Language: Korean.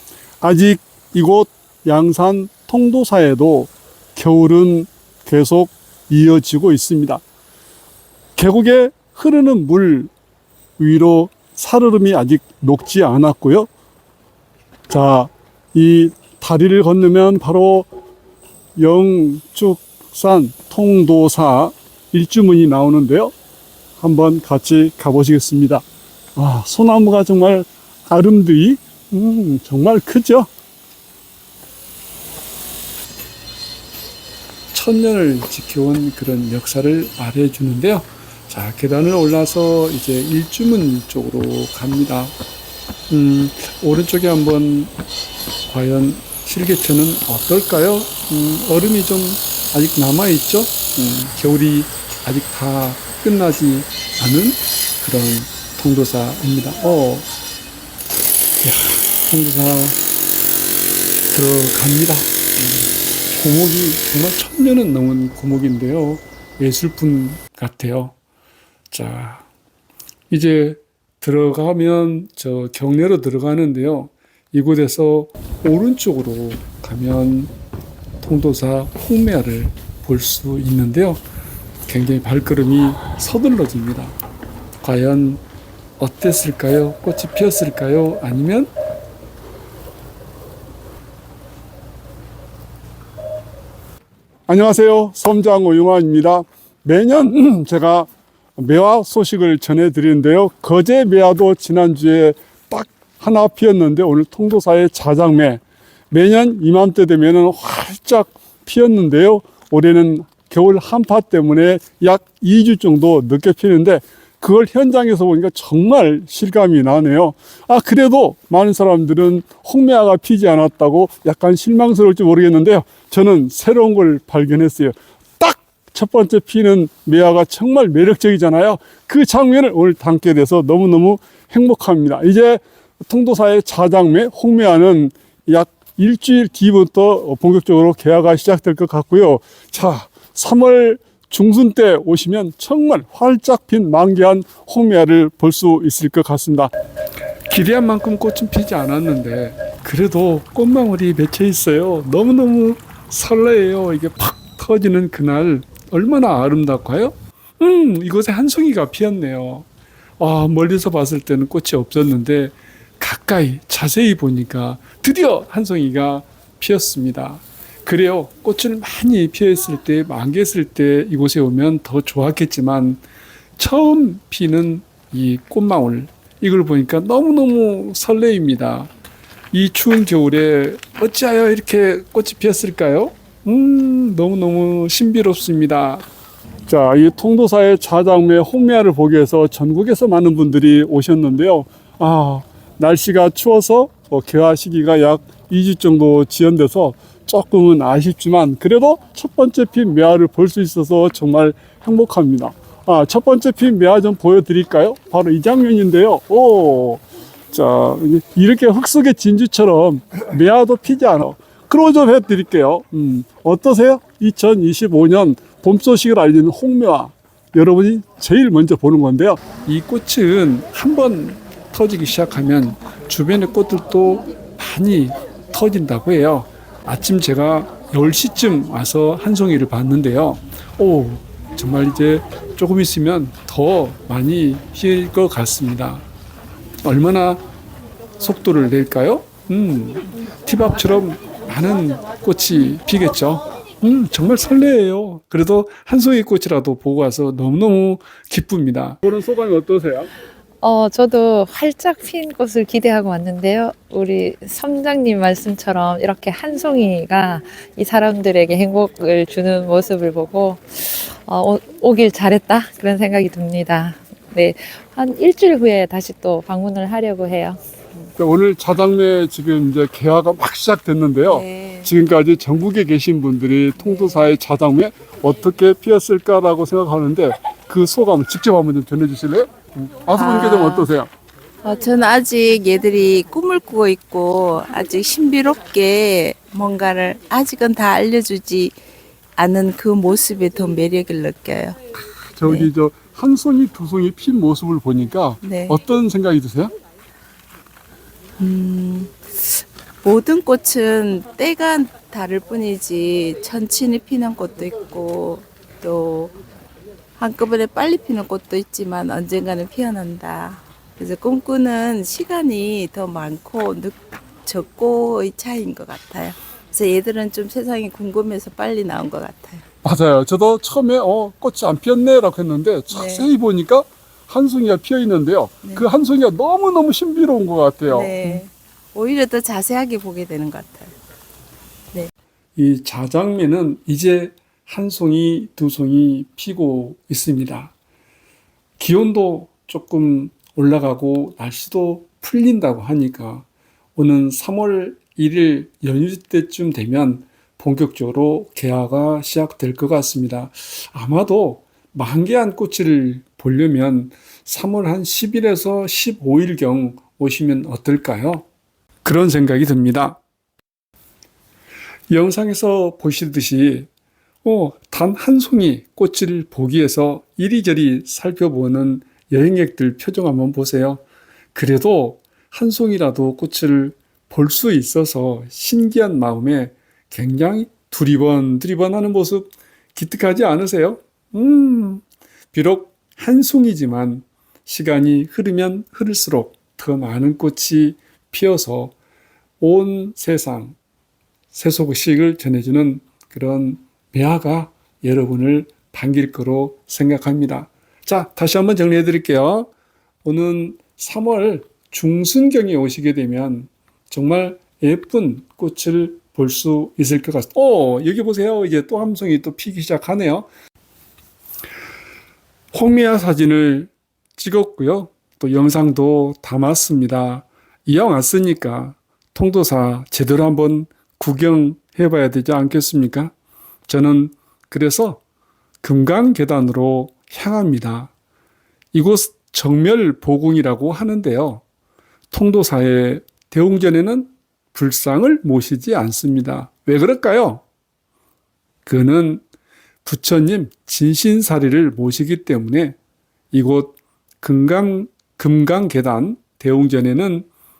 아직 이곳 양산 통도사에도 겨울은 계속 이어지고 있습니다. 계곡에 흐르는 물 위로 살얼음이 아직 녹지 않았고요. 자, 이 다리를 건너면 바로 영축산 통도사 일주문이 나오는데요. 한번 같이 가보시겠습니다. 아, 소나무가 정말 아름드리, 음, 정말 크죠? 천년을 지켜온 그런 역사를 말해주는데요. 자, 계단을 올라서 이제 일주문 쪽으로 갑니다. 음, 오른쪽에 한번 과연 실개천은 어떨까요? 음, 얼음이 좀 아직 남아있죠? 음, 겨울이 아직 다 끝나지 않은 그런 통도사입니다. 어, 야, 통도사 들어갑니다. 고목이 정말 천년은 넘은 고목인데요. 예술품 같아요. 자, 이제 들어가면 저 경내로 들어가는데요. 이곳에서 오른쪽으로 가면 통도사 홍매화를 볼 수 있는데요. 굉장히 발걸음이 서둘러집니다. 과연 어땠을까요? 꽃이 피었을까요? 아니면 안녕하세요. 섬장 오용환입니다. 매년 제가 매화 소식을 전해드리는데요. 거제 매화도 지난주에 딱 하나 피었는데 오늘 통도사의 자장매 매년 이맘때 되면은 활짝 피었는데요. 올해는 겨울 한파 때문에 약 2주 정도 늦게 피는데 그걸 현장에서 보니까 정말 실감이 나네요. 아, 그래도 많은 사람들은 홍매화가 피지 않았다고 약간 실망스러울지 모르겠는데요. 저는 새로운 걸 발견했어요. 딱 첫 번째 피는 매화가 정말 매력적이잖아요. 그 장면을 오늘 담게 돼서 너무너무 행복합니다. 이제 통도사의 자장매, 홍매화는 약 일주일 뒤부터 본격적으로 개화가 시작될 것 같고요. 자, 3월 중순 때 오시면 정말 활짝 핀 만개한 홍매화를 볼 수 있을 것 같습니다. 기대한 만큼 꽃은 피지 않았는데 그래도 꽃망울이 맺혀 있어요. 너무너무 설레요. 이게 팍 터지는 그날 얼마나 아름답고요. 음, 이곳에 한 송이가 피었네요. 아, 멀리서 봤을 때는 꽃이 없었는데 가까이 자세히 보니까 드디어 한 송이가 피었습니다. 그래요. 꽃을 많이 피었을 때, 만개했을 때 이곳에 오면 더 좋았겠지만 처음 피는 이 꽃망울 이걸 보니까 너무너무 설레입니다. 이 추운 겨울에 어찌하여 이렇게 꽃이 피었을까요? 음, 너무너무 신비롭습니다. 자, 이 통도사의 자장매 홍매화를 보기 위해서 전국에서 많은 분들이 오셨는데요. 아, 날씨가 추워서 어, 개화 시기가 약 2주 정도 지연돼서 조금은 아쉽지만 그래도 첫 번째 핀 매화를 볼 수 있어서 정말 행복합니다. 아, 첫 번째 핀 매화 좀 보여드릴까요? 바로 이 장면인데요. 오, 자, 이렇게 흙 속의 진주처럼 매화도 피지 않아. 크로즈 좀 해드릴게요. 음, 어떠세요? 2025년 봄 소식을 알리는 홍매화. 여러분이 제일 먼저 보는 건데요. 이 꽃은 한 번 터지기 시작하면 주변의 꽃들도 많이 터진다고 해요. 아침 제가 10시쯤 와서 한 송이를 봤는데요. 오, 정말 이제 조금 있으면 더 많이 피일 것 같습니다. 얼마나 속도를 낼까요? 음, 티밥처럼 많은 꽃이 피겠죠. 음, 정말 설레요. 그래도 한 송이 꽃이라도 보고 와서 너무너무 기쁩니다. 보는 소감이 어떠세요? 어, 저도 활짝 핀 꽃을 기대하고 왔는데요. 우리 섬장님 말씀처럼 이렇게 한 송이가 이 사람들에게 행복을 주는 모습을 보고 어, 오, 오길 잘했다 그런 생각이 듭니다. 네, 한 일주일 후에 다시 또 방문을 하려고 해요. 자, 오늘 자장매 지금 이제 개화가 막 시작됐는데요. 네. 지금까지 전국에 계신 분들이 통도사의 자장매 어떻게 피었을까라고 생각하는데 그 소감 직접 한번 좀 전해주실래요? 아수분께 좀 아. 어떠세요? 어, 저는 아직 얘들이 꿈을 꾸고 있고 아직 신비롭게 뭔가를 아직은 다 알려주지 않은 그 모습에 더 매력을 느껴요. 저기 네. 저한 송이 두 송이 핀 모습을 보니까 네. 어떤 생각이 드세요? 음, 모든 꽃은 때가 다를 뿐이지 천천히 피는 꽃도 있고 또 한꺼번에 빨리 피는 꽃도 있지만 언젠가는 피어난다. 그래서 꿈꾸는 시간이 더 많고 늦, 적고의 차이인 것 같아요. 그래서 얘들은 좀 세상이 궁금해서 빨리 나온 것 같아요. 맞아요. 저도 처음에 어 꽃이 안 피었네라고 했는데 자세히 보니까 한 송이가 피어 있는데요. 네. 그한 송이가 너무 너무 신비로운 것 같아요. 네. 오히려 더 자세하게 보게 되는 것 같아요. 이 자장매는 이제 한 송이, 두 송이 피고 있습니다. 기온도 조금 올라가고 날씨도 풀린다고 하니까 오는 3월 1일 연휴 때쯤 되면 본격적으로 개화가 시작될 것 같습니다. 아마도 만개한 꽃을 보려면 3월 한 10일에서 15일경 오시면 어떨까요? 그런 생각이 듭니다. 영상에서 보시듯이 어, 단한 송이 꽃을 보기 위해서 이리저리 살펴보는 여행객들 표정 한번 보세요. 그래도 한 송이라도 꽃을 볼 수 있어서 신기한 마음에 굉장히 두리번 두리번 하는 모습 기특하지 않으세요? 음, 비록 한 송이지만 시간이 흐르면 흐를수록 더 많은 꽃이 피어서 온 세상 세속식을 전해주는 그런 매화가 여러분을 반길 거로 생각합니다. 자, 다시 한번 정리해 드릴게요. 오는 3월 중순경에 오시게 되면 정말 예쁜 꽃을 볼 수 있을 것 같습니다. 오, 여기 보세요. 이제 또 함송이 또 피기 시작하네요. 홍미화 사진을 찍었고요. 또 영상도 담았습니다. 이왕 왔으니까 통도사 제대로 한번 구경해 봐야 되지 않겠습니까? 저는 그래서 금강계단으로 향합니다. 이곳 정멸보궁이라고 하는데요. 통도사의 대웅전에는 불상을 모시지 않습니다. 왜 그럴까요? 그는 부처님 진신사리를 모시기 때문에 이곳 금강, 금강 계단 대웅전에는